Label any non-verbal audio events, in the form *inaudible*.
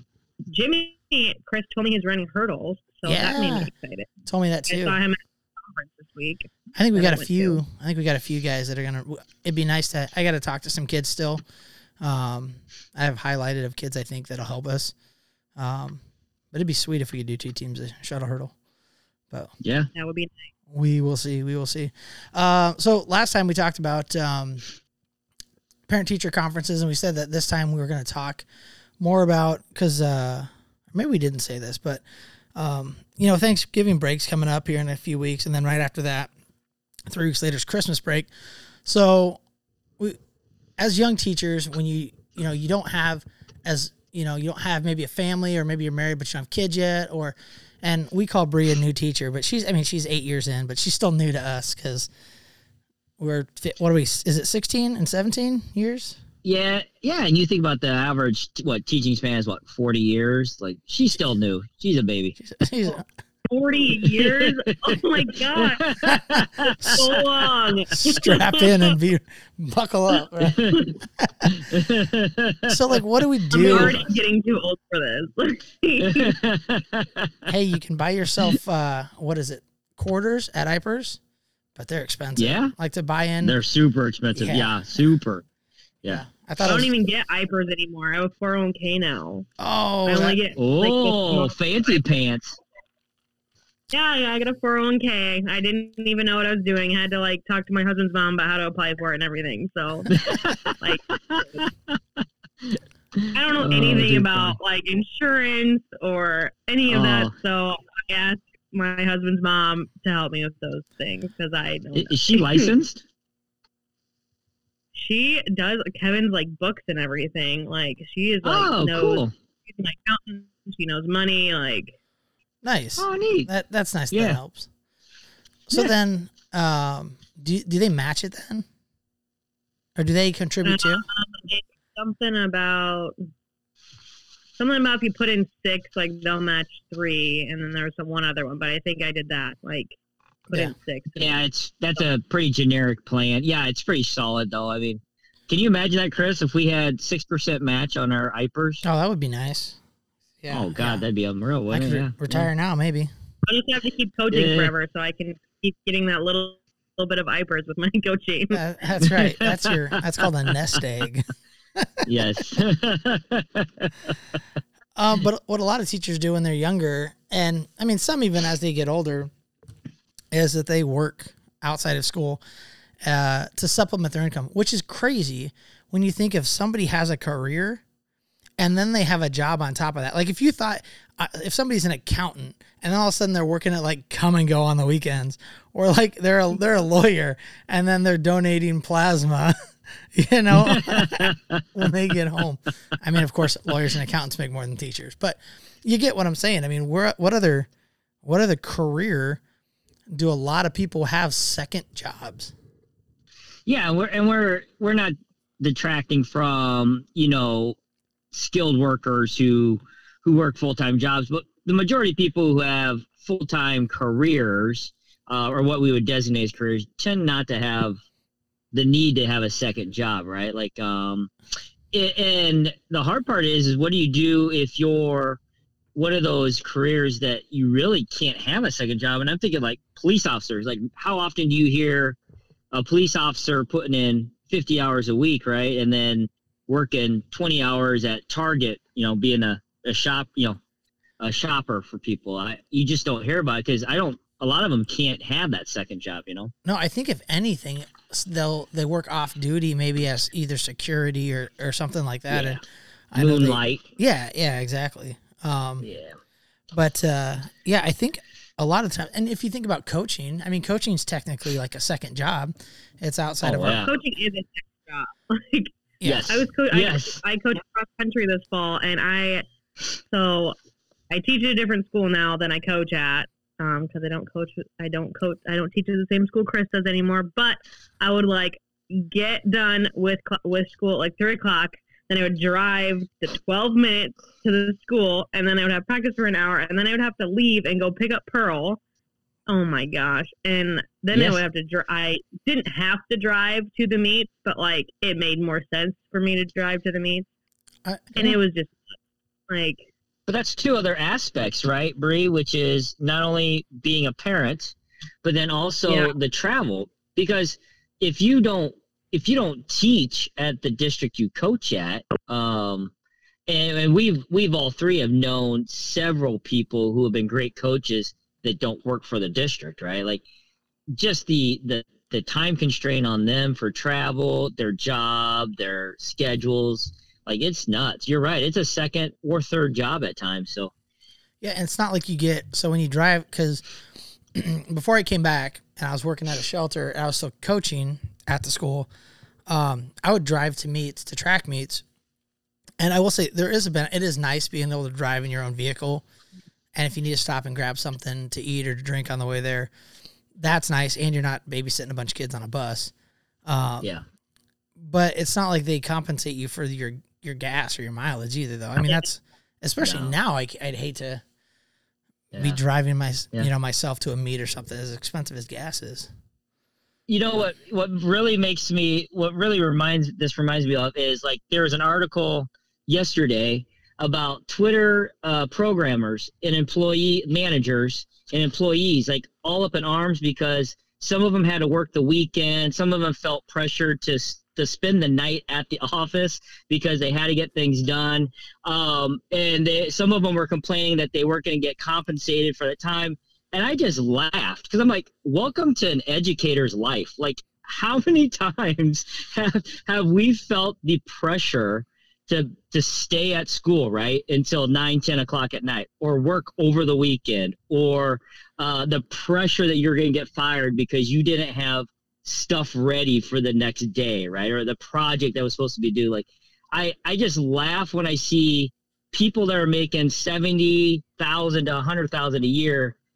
Jimmy, Chris told me he's running hurdles, so that made me excited. Told me that I too. saw him at the conference this week. I think we got a went few. I think we got a few guys that are gonna. It'd be nice to. I got to talk to some kids still. Um, I have highlighted of kids I think that'll help us. Um, but it'd be sweet if we could do two teams of shuttle hurdle. But Yeah. That would be nice. we will see. We will see. Uh, so last time we talked about um, parent teacher conferences, and we said that this time we were going to talk more about because uh, maybe we didn't say this, but um, you know, Thanksgiving breaks coming up here in a few weeks, and then right after that, three weeks later is Christmas break. So we, as young teachers, when you you know you don't have as you know you don't have maybe a family or maybe you're married but you don't have kids yet or and we call Bre a new teacher, but she's I mean she's eight years in, but she's still new to us because we're what are we? Is it sixteen and seventeen years? Yeah, yeah, and you think about the average what teaching span is what forty years. Like she's still new. She's a baby. She's, she's 40 *laughs* years. oh my god, *laughs* so long. Strap in and be buckle up. *laughs* Right? So like, what do we do? I'm do? already getting too old for this. Hey, you can buy yourself uh, what is it? Quarters at IPERS, but they're expensive. Yeah. like to buy in. They're super expensive. Yeah. Yeah, super. Yeah. I I thought it don't was, even get IPERS anymore. I have a 401k now. Oh, I only get Oh, like, fancy pants. yeah, yeah. I got a 401k. I didn't even know what I was doing. I had to like talk to my husband's mom about how to apply for it and everything. So *laughs* like, I don't know Oh, anything dude, about like insurance or any of that. Oh. So I asked my husband's mom to help me with those things because I don't I- know. Is she licensed? *laughs* She does Kevin's like books and everything. Like she is like oh, knows cool. she's an accountant. She knows money. Like nice. Oh, neat. That that's nice. That helps. So Yeah. then, um, do do they match it then, or do they contribute too? something about something about if you put in six, like they'll match three, and then there's some one other one. But I think I did that. Like put Yeah. in six. Yeah, it's that's a pretty generic plan. Yeah, it's pretty solid though. I mean, can you imagine that, Chris? If we had six percent match on our IPERS? Oh, that would be nice. Yeah. oh God, yeah. that'd be unreal. I Wouldn't could it? re- Yeah. retire now, maybe. I just have to keep coaching Yeah. forever, so I can keep getting that little little bit of IPERS with my *laughs* coaching. Uh, that's right. That's your. That's called a nest egg. *laughs* Yes. *laughs* Um, but what a lot of teachers do when they're younger, and I mean some even as they get older, is that they work outside of school uh, to supplement their income, which is crazy when you think if somebody has a career and then they have a job on top of that. Like if you thought uh, if somebody's an accountant and then all of a sudden they're working at like Kum & Go on the weekends, or like they're a, they're a lawyer and then they're donating plasma. *laughs* You know, *laughs* when they get home. I mean, of course, lawyers and accountants make more than teachers, but you get what I'm saying. I mean, where what other what other career do a lot of people have second jobs? yeah, and we're and we're we're not detracting from you know skilled workers who who work full time jobs, but the majority of people who have full time careers uh, or what we would designate as careers tend not to have the need to have a second job, right? Like, um, and the hard part is, is what do you do if you're one of those careers that you really can't have a second job? And I'm thinking like police officers. Like, how often do you hear a police officer putting in 50 hours a week, right, and then working 20 hours at Target, you know, being a, a shop, you know, a shopper for people. I you just don't hear about it because I don't. A lot of them can't have that second job, you know. No, I think if anything, they'll they work off duty maybe as either security or, or something like that. Yeah. And I know they- Moonlight. yeah, yeah, exactly. Um, yeah. but uh, yeah, I think a lot of time, and if you think about coaching, I mean, coaching is technically like a second job. It's outside Oh, of our yeah. Coaching is a next job. *laughs* Like. Yes. I was co- Yes. I, I coached cross country this fall, and I so I teach at a different school now than I coach at because I don't coach. I don't coach. I don't teach at the same school Chris does anymore. But I would like get done with cl- with school at like three o'clock. Then I would drive the twelve minutes to the school, and then I would have practice for an hour, and then I would have to leave and go pick up Pearl. Oh my gosh! And then I would have to. Dr- I didn't have to drive to the meets, but like it made more sense for me to drive to the meets, I- and it was just like But that's two other aspects, right, Bre? Which is not only being a parent, but then also Yeah. the travel. Because if you don't, if you don't teach at the district you coach at, um, and, and we've we've all three have known several people who have been great coaches that don't work for the district, right? Like just the the the time constraint on them for travel, their job, their schedules. Like it's nuts. You're right. It's a second or third job at times. So Yeah, and it's not like you get so when you drive because *clears throat* before I came back and I was working at a shelter I was still coaching at the school. Um, I would drive to meets to track meets, and I will say there is a ben- it is nice being able to drive in your own vehicle, and if you need to stop and grab something to eat or to drink on the way there, that's nice, and you're not babysitting a bunch of kids on a bus. Um, yeah. but it's not like they compensate you for your your gas or your mileage either, though. I mean, that's especially No. now. I, would hate to be driving my Yeah. you know myself to a meet or something as expensive as gas is. You know what what really makes me what really reminds this reminds me of is like there was an article yesterday about twitter uh, programmers and employee managers and employees like all up in arms because some of them had to work the weekend some of them felt pressured to to spend the night at the *laughs* office because they had to get things done. Um, and they, some of them were complaining that they weren't going to get compensated for the time and I just laughed because I'm like, welcome to an educator's life. Like, how *laughs* many times have have we felt the pressure to to stay at school right until 9 10 o'clock at night or work over the weekend or uh, the pressure that you're going to get fired because you didn't have stuff ready for the next day right or the project that was supposed to be due like i i just laugh when i see people that are making 70,000 to 100,000 a year